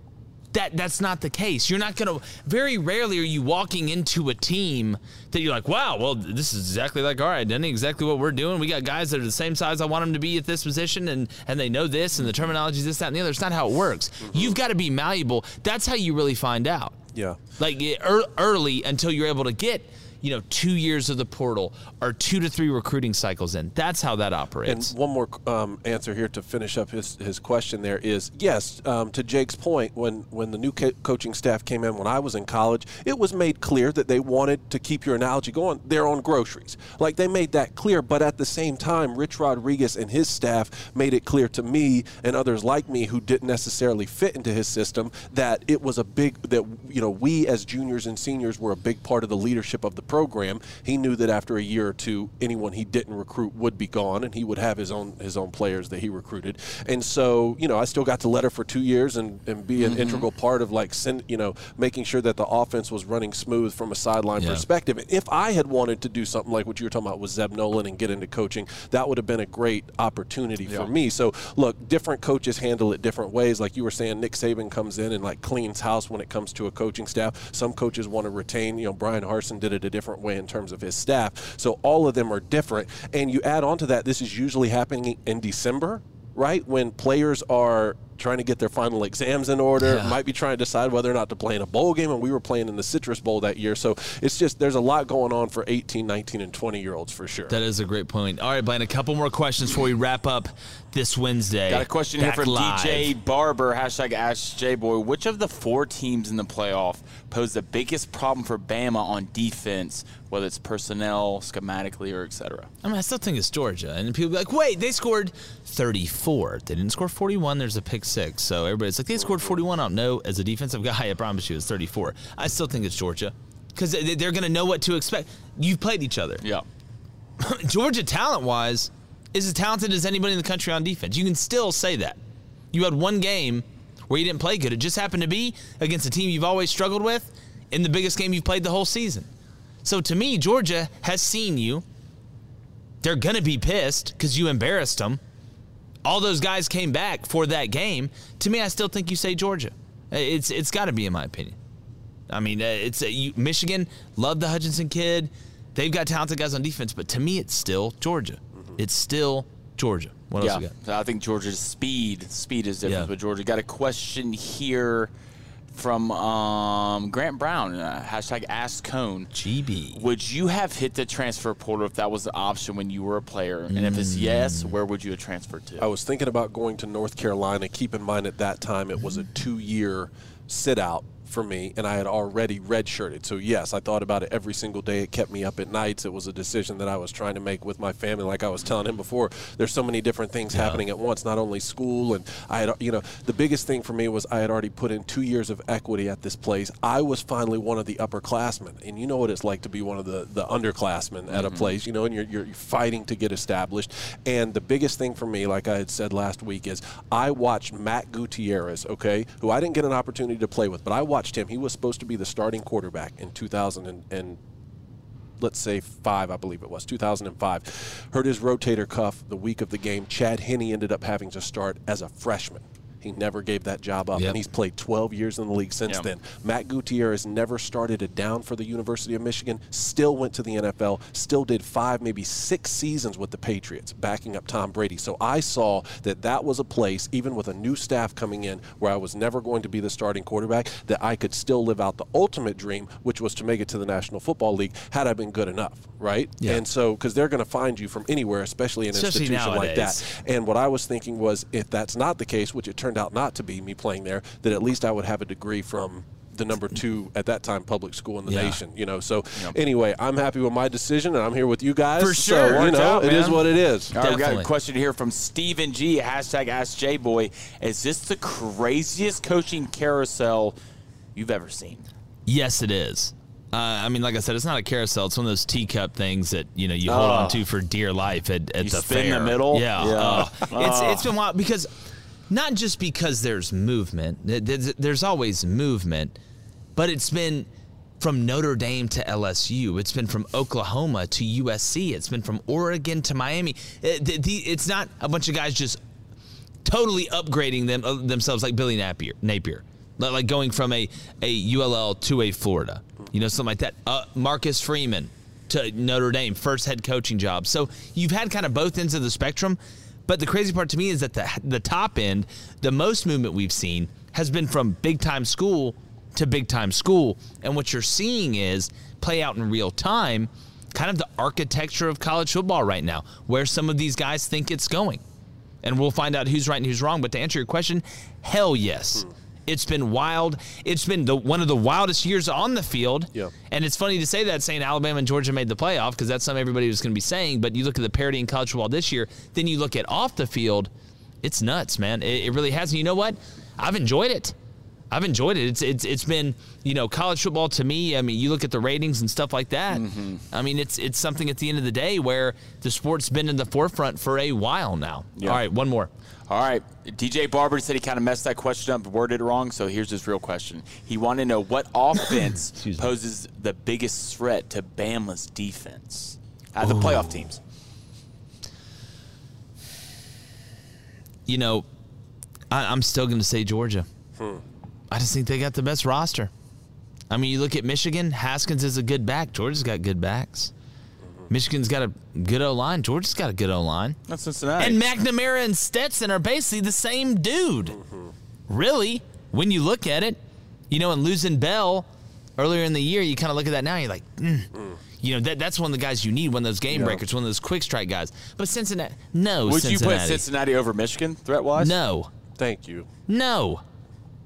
that that's not the case. You're not going to. Very rarely are you walking into a team that you're like, wow, well this is exactly like our identity, exactly what we're doing. We got guys that are the same size I want them to be at this position, and and they know this, and the terminology is this, that, and the other. It's not how it works. Mm-hmm. You've got to be malleable. That's how you really find out Yeah. like early until you're able to get you know two years of the portal or two to three recruiting cycles in that's how that operates. And one more um, answer here to finish up his, his question there is yes, um, to Jake's point, when, when the new co- coaching staff came in when I was in college, it was made clear that they wanted to keep your analogy going. They're on groceries. Like they made that clear, but at the same time, Rich Rodriguez and his staff made it clear to me and others like me who didn't necessarily fit into his system that it was a big, that, you know, we as juniors and seniors were a big part of the leadership of the program. He knew that after a year or two, anyone he didn't recruit would be gone, and he would have his own his own players that he recruited. And so, you know, I still got to let her for two years and, and be an Mhm. integral part of like send, you know, making sure that the offense was running smooth from a sideline Yeah. perspective. And if I had wanted to do something like what you were talking about with Zeb Noland and get into coaching, that would have been a great opportunity for me. So, look, different coaches handle it different ways. Like you were saying, Nick Saban comes in and like cleans house when it comes to a coaching staff. Some coaches want to retain. You know, Bryan Harsin did it a different way in terms of his staff. So all of them are different. And you add on to that, this is usually happening in December, right? When players are trying to get their final exams in order, Yeah. might be trying to decide whether or not to play in a bowl game. And we were playing in the Citrus Bowl that year. So it's just, there's a lot going on for 18, 19, and 20 year olds for sure. that is a great point all right blaine a couple more questions before we wrap up this wednesday Got a question here Back from live. DJ Barber, hashtag Ask J Which of the four teams in the playoff pose the biggest problem for Bama on defense, whether it's personnel, schematically, or et cetera? I mean, I still think it's Georgia. And people be like, wait, they scored 34. They didn't score 41. There's a pick six. So everybody's like, they scored 41. I don't know. As a defensive guy, I promise you it's 34. I still think it's Georgia because they're going to know what to expect. You've played each other. Yeah. Georgia, talent wise, is as talented as anybody in the country on defense. You can still say that. You had one game where you didn't play good. It just happened to be against a team you've always struggled with in the biggest game you've played the whole season. So to me, Georgia has seen you. They're going to be pissed because you embarrassed them. All those guys came back for that game. To me, I still think you say Georgia. It's it's got to be in my opinion. I mean, uh, it's uh, you, Michigan. Love the Hutchinson kid. They've got talented guys on defense, but to me, it's still Georgia. It's still Georgia. What yeah, else you got? I think Georgia's speed speed is different Yeah. with Georgia. Got a question here from um, Grant Brown. Uh, hashtag Ask Cohn. GB. Would you have hit the transfer portal if that was the option when you were a player? And if it's yes, where would you have transferred to? I was thinking about going to North Carolina. Keep in mind at that time it was a two year sit out for me, and I had already redshirted. So, yes, I thought about it every single day. It kept me up at nights. It was a decision that I was trying to make with my family. Like I was telling him before, there's so many different things happening at once, not only school. And I had, you know, the biggest thing for me was I had already put in two years of equity at this place. I was finally one of the upperclassmen. And you know what it's like to be one of the, the underclassmen at a Mhm. place, you know, and you're, you're fighting to get established. And the biggest thing for me, like I had said last week, is I watched Matt Gutierrez, okay, who I didn't get an opportunity to play with, but I watched him. He was supposed to be the starting quarterback in 2000 and, and let's say five, I believe it was, 2005. Hurt his rotator cuff the week of the game. Chad Henne ended up having to start as a freshman. He never gave that job up, Yep. and he's played 12 years in the league since Yep. then. Matt Gutierrez never started a down for the University of Michigan, still went to the NFL, still did five, maybe six seasons with the Patriots, backing up Tom Brady. So I saw that that was a place, even with a new staff coming in, where I was never going to be the starting quarterback, that I could still live out the ultimate dream, which was to make it to the National Football League, had I been good enough, right? Yeah. And so, because they're going to find you from anywhere, especially an Especially institution like nowadays. that. And what I was thinking was, if that's not the case, which it turned out not to be, me playing there, that at least I would have a degree from the number two at that time public school in the Yeah. nation. You know, so anyway, I'm happy with my decision, and I'm here with you guys. For So, sure. you know, out, it is what it is. All right, we got a question here from Stephen G. Hashtag Ask J Boy. Is this the craziest coaching carousel you've ever seen? Yes, it is. Uh, I mean, like I said, it's not a carousel. It's one of those teacup things that you know you hold Oh. on to for dear life at, at You the spin the fair. middle? Yeah, Yeah. uh, it's it's been wild because not just because there's movement. There's, always movement, but it's been from Notre Dame to LSU. It's been from Oklahoma to USC. It's been from Oregon to Miami. The- it's not a bunch of guys just totally upgrading them uh, themselves like Billy Napier, Napier, like going from a, a ULL to a Florida, you know, something like that. Uh, Marcus Freeman to Notre Dame, first head coaching job. So you've had kind of both ends of the spectrum, but the crazy part to me is that the the top end, the most movement we've seen has been from big time school to big time school, and what you're seeing is play out in real time. Kind of the architecture of college football right now, where some of these guys think it's going and we'll find out who's right and who's wrong. But to answer your question, hell yes. Hmm. It's been wild. It's been the one of the wildest years on the field. Yeah. And it's funny to say that saying Alabama and Georgia made the playoff because that's something everybody was going to be saying. But you look at the parity in college football this year, then you look at off the field, it's nuts, man. It, it really has. And you know what? I've enjoyed it. I've enjoyed it. It's it's it's been you know college football to me. I mean, you look at the ratings and stuff like that. Mm-hmm. I mean, it's it's something at the end of the day where the sport's been in the forefront for a while now. Yeah. All right, one more. All right. DJ Barber said he kind of messed that question up, worded it wrong. So here's his real question. He wanted to know what offense poses the biggest threat to Bama's defense out of the playoff teams. You know, I, I'm still going to say Georgia. Hmm. I just think they got the best roster. I mean, you look at Michigan. Haskins is a good back. Georgia's got good backs. Michigan's got a good O line. Georgia's got a good O line. That's Cincinnati. And McNamara and Stetson are basically the same dude. Really, when you look at it, you know, and losing Bell earlier in the year, you kind of look at that now, you're like, mm. you know, that that's one of the guys you need, one of those game Yeah. breakers, one of those quick strike guys. But Cincinnati, no, Would you put Cincinnati over Michigan threat wise? No. Thank you. No.